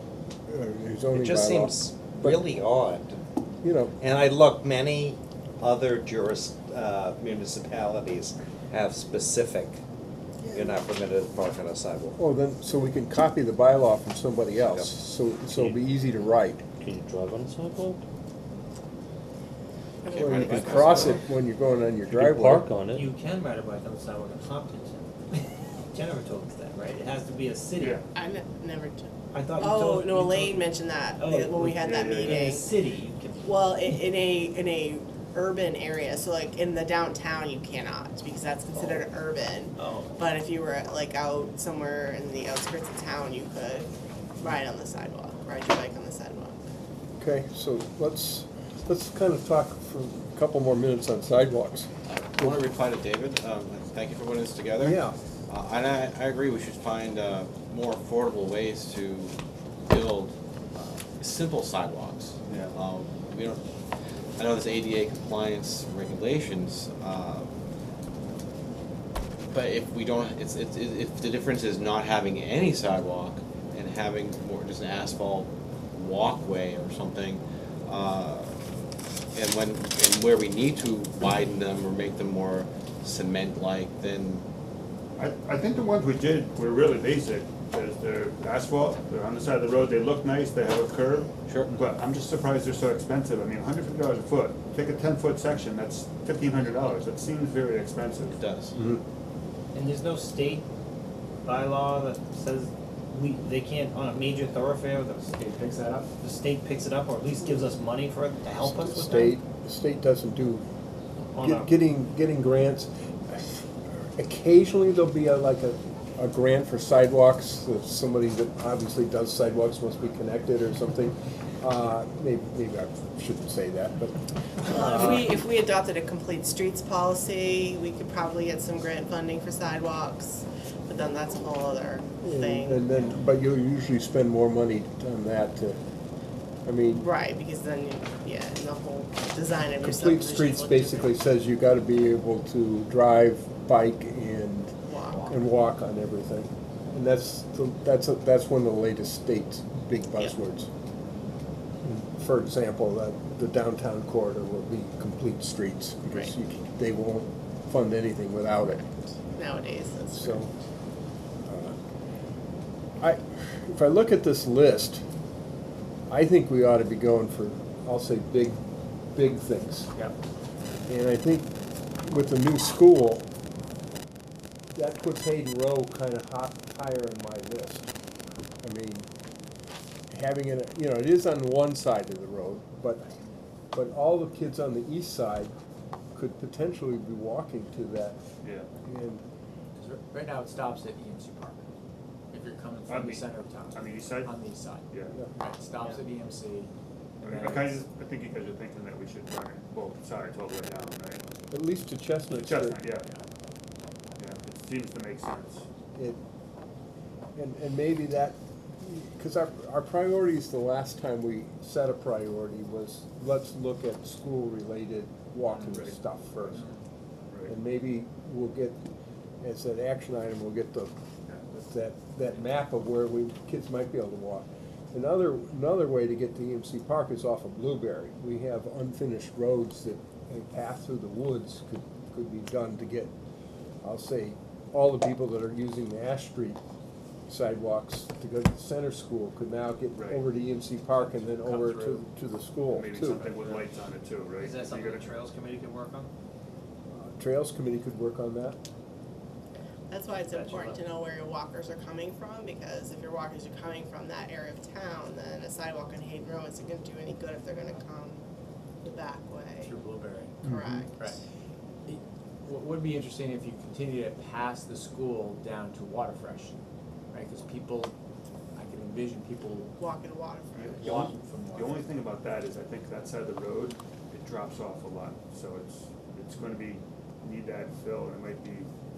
uh, It zoning just bylaw. seems But- really odd. You know, And I look, many other juris, uh, municipalities have specific, you're not permitted to park on a sidewalk. oh, then, so we can copy the bylaw from somebody else, so, so it'll be easy to write. Can you drive on a sidewalk? Can't Or ride you a can bike on cross it sidewalk. when you're going on your Can you park driveway. on it? You can ride a bike on the sidewalk in Hopkinton. Jennifer told us that, right? It has to be a city. Yeah. I ne- never took. I thought you told. Oh, you no, told- Elaine mentioned that Oh, when we had that yeah, yeah, In a meeting. city, you can. Well, in, in a, in a urban area, so like in the downtown, you cannot, because that's considered urban. Oh. But if you were like out somewhere in the outskirts of town, you could ride on the sidewalk, ride your bike on the sidewalk. Okay, so let's, let's kind of talk for a couple more minutes on sidewalks. I want to reply to David. Um, thank you for putting this together. Yeah. Uh, and I, I agree, we should find uh, more affordable ways to build uh, simple sidewalks. Yeah. Um, we don't, I know there's ADA compliance regulations, uh, but if we don't, it's, it's, it- if the difference is not having any sidewalk and having more just an asphalt walkway or something, uh, and when, and where we need to widen them or make them more cement-like, then I, I think the ones we did were really basic, there's the asphalt, they're on the side of the road, they look nice, they have a curve. Sure. But I'm just surprised they're so expensive, I mean, hundred fifty dollars a foot, take a ten-foot section, that's fifteen hundred dollars, that seems very expensive. it does. And there's no state bylaw that says we, they can't, on a major thoroughfare, the state picks that up. The state picks it up or at least gives us money for it to help us with State, that. Oh, state doesn't do, On get- a- getting, getting grants. Occasionally, there'll be a, like a, a grant for sidewalks, if somebody that obviously does sidewalks must be connected or something. Uh, maybe, maybe I shouldn't say that, but, Oh. uh, Well, if we, if we adopted a complete streets policy, we could probably get some grant funding for sidewalks, but then that's a whole other Hmm, and thing. and then, but you'll usually spend more money on that to, I mean, Right, because then, yeah, and the whole design of your complete subdivisions streets look different. basically says you gotta be able to drive, bike, and Walk. and walk on everything. And that's, the- that's, a- that's one of the latest state's big buzzwords. For example, that the downtown corridor will be complete streets, because Right. you, they won't fund anything without it, nowadays, that's so. uh, I, if I look at this list, I think we ought to be going for, I'll say, big, big things. Yeah. And I think with the new school, that puts Hayden Row kind of hot, higher in my list. I mean, having it, you know, it is on one side of the road, but, but all the kids on the east side could potentially be walking to that. Yeah. And, 'Cause r- Right now, it stops at E EMC Park, if you're coming On from the the- center of town. on the east side? On the east side. Yeah, Right, it stops at E EMC. I mean, I kinda, just- I think you guys are thinking that we should run it both sides all the way down, right? at least to Chestnut Street. Chestnut, yeah, yeah, it seems to make sense. it, and, and maybe that, because our, our priorities the last time we set a priority was, let's look at school-related walking Right. stuff first. Right. And maybe we'll get, as an action item, we'll get the, that, that map of where we, kids might be able to walk. Another, another way to get to EMC Park is off of Blueberry. We have unfinished roads that a path through the woods could, could be done to get, I'll say, all the people that are using the Ash Street sidewalks to go to the center school could now get Right. over to EMC Park and then Come over to, through. to the school Maybe too. something with lights on it too, right? Is that You something the gotta- Trails Committee could work on? Trails Committee could work on that. That's why it's Gotcha. important to know where your walkers are coming from, because if your walkers are coming from that area of town, then a sidewalk on Hayden Row isn't gonna do any good if they're gonna come the back way, Through Blueberry. correct? Mm-hmm. Right. It- What would be interesting if you continue to pass the school down to Waterfresh, right? Because people, I can envision people Walking to Waterfront. The only- walking from The only Waterfresh. thing about that is I think that side of the road, it drops off a lot, so it's, it's gonna be, need that fill, and it might be,